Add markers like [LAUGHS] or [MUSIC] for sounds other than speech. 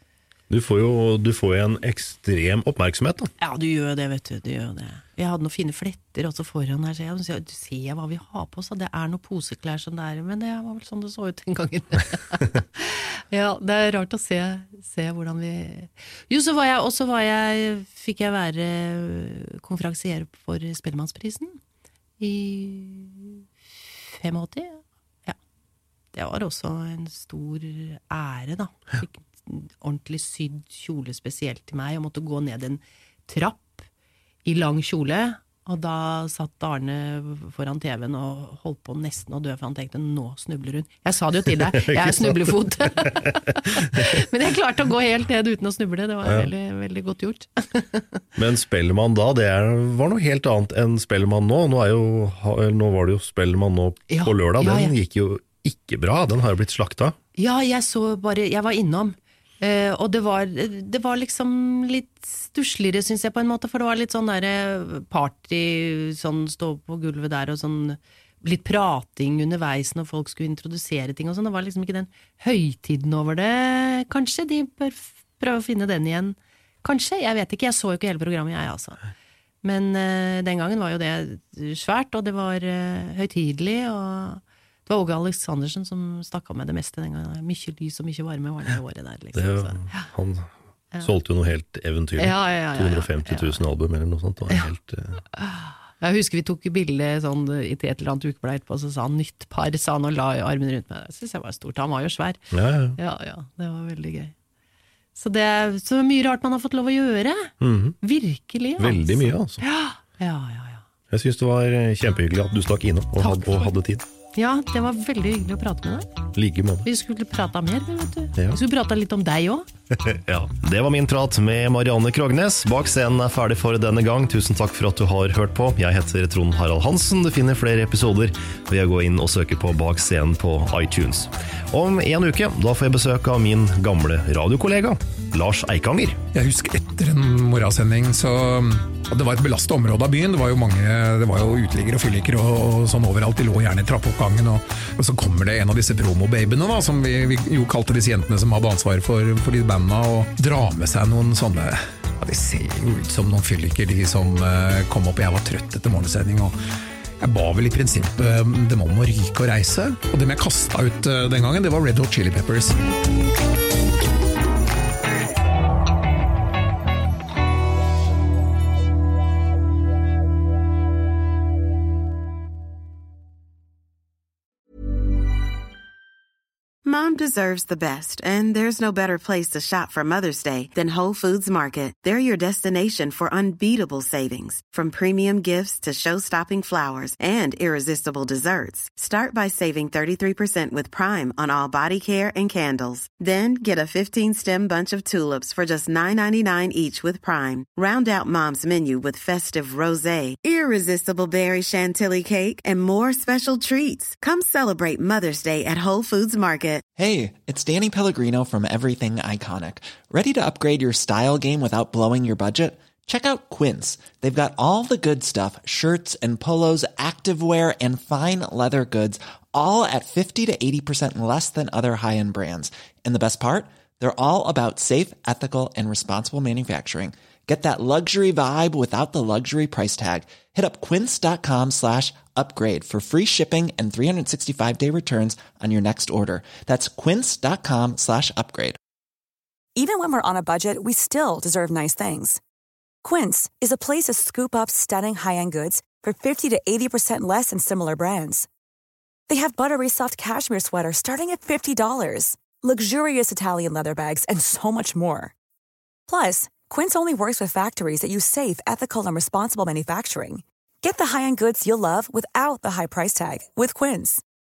Du får jo du får en ekstrem oppmerksomhet, da. Ja, du gjør det, vet du. du gjør det. Jeg hadde noen fine fletter også foran her, så jeg sier, du ser hva vi har på oss, det er noen poseklær som det er, men det var vel sånn det så ut den gangen. [LAUGHS] ja, det er rart å se, se hvordan vi Jo, så var jeg, også var jeg, fikk jeg være konferansier for Spellemannsprisen i 85. Ja. Det var også en stor ære, da. Fikk ordentlig sydd kjole spesielt til meg, og måtte gå ned en trapp i lang kjole. Og da satt Arne foran TV-en og holdt på nesten å dø, for han tenkte nå snubler hun. Jeg sa det jo til deg, [LAUGHS] jeg er snublefot. [LAUGHS] Men jeg klarte å gå helt ned uten å snuble, det var Ja. veldig, veldig godt gjort. [LAUGHS] Men Spellemann da, det var noe helt annet enn Spellemann nå. Nå, jo, nå var det jo Spellemann nå Ja, på lørdag, ja, den ja. gikk jo ikke bra. Den har jo blitt slakta. Ja, jeg så bare Jeg var innom. Eh, og det var, det var liksom litt stussligere, syns jeg, på en måte. For det var litt sånn derre party, sånn stå på gulvet der og sånn Litt prating underveis når folk skulle introdusere ting og sånn. Det var liksom ikke den høytiden over det, kanskje. De bør prøve å finne den igjen. Kanskje, jeg vet ikke. Jeg så jo ikke hele programmet, jeg, altså. Men uh, den gangen var jo det svært, og det var uh, høytidelig. og det var Åge Aleksandersen som stakk av med det meste den gangen. Mye lys og mye varme var det året der. Det, ja. Han solgte jo noe helt eventyrlig. Ja, ja, ja, ja, ja. 250 000 album eller noe sånt. Det var helt, Uh... Jeg husker vi tok bilde sånn, i et eller annet ukeblad etterpå, så sa han 'nytt par', sa han og la armen rundt meg. Det syns jeg var stort. Han var jo svær. ja, ja. Ja, ja, det var veldig gøy. Så det er så mye rart man har fått lov å gjøre. Mhm. Virkelig. Altså. Veldig mye, altså. Ja, ja, ja. ja. Jeg syns det var eh, kjempehyggelig at du stakk innom og, og hadde tid. Ja, det var veldig hyggelig å prate med deg. Like måte. Vi skulle prata mer, vet du. Ja. Vi skulle prata litt om deg òg. [LAUGHS] Ja, Det var min prat med Marianne Krognes. Bak scenen er ferdig for denne gang. Tusen takk for at du har hørt på. Jeg heter Trond Harald Hansen. Du finner flere episoder ved å gå inn og søke på Bak scenen på iTunes. Om en uke da får jeg besøk av min gamle radiokollega Lars Eikanger. Jeg husker etter en morgensending så Det var et belastet område av byen. Det var jo mange, det var jo uteliggere og fylliker og, og sånn overalt. De lå gjerne i trappeoppgangen. Og, og så kommer det en av disse promobabyene, da, som vi, vi jo kalte disse jentene som hadde ansvaret for, for de bandene, og drar med seg noen sånne ja, De ser jo ut som noen fylliker, de som uh, kom opp. Jeg var trøtt etter morgensending. og jeg ba vel i prinsippet eh, dem om å ryke og reise, og dem jeg kasta ut eh, den gangen, det var Red Hot Chili Peppers. Mom deserves the best, and there's no better place to shop for Mother's Day than Whole Foods Market. They're your destination for unbeatable savings, from premium gifts to show-stopping flowers and irresistible desserts. Start by saving 33% with Prime on all body care and candles. Then get a 15-stem bunch of tulips for just $9.99 each with Prime. Round out Mom's menu with festive rosé, irresistible berry chantilly cake, and more special treats. Come celebrate Mother's Day at Whole Foods Market. Hey, it's Danny Pellegrino from Everything Iconic. Ready to upgrade your style game without blowing your budget? Check out Quince. They've got all the good stuff shirts and polos, activewear, and fine leather goods, all at 50 to 80% less than other high end brands. And the best part? They're all about safe, ethical, and responsible manufacturing. Get that luxury vibe without the luxury price tag. Hit up quince.com slash upgrade for free shipping and 365 day returns on your next order. That's quince.com slash upgrade. Even when we're on a budget, we still deserve nice things. Quince is a place to scoop up stunning high-end goods for 50 to 80% less than similar brands. They have buttery soft cashmere sweaters starting at $50, luxurious Italian leather bags, and so much more. Plus, Quince only works with factories that use safe, ethical, and responsible manufacturing. Get the high-end goods you'll love without the high price tag with Quince.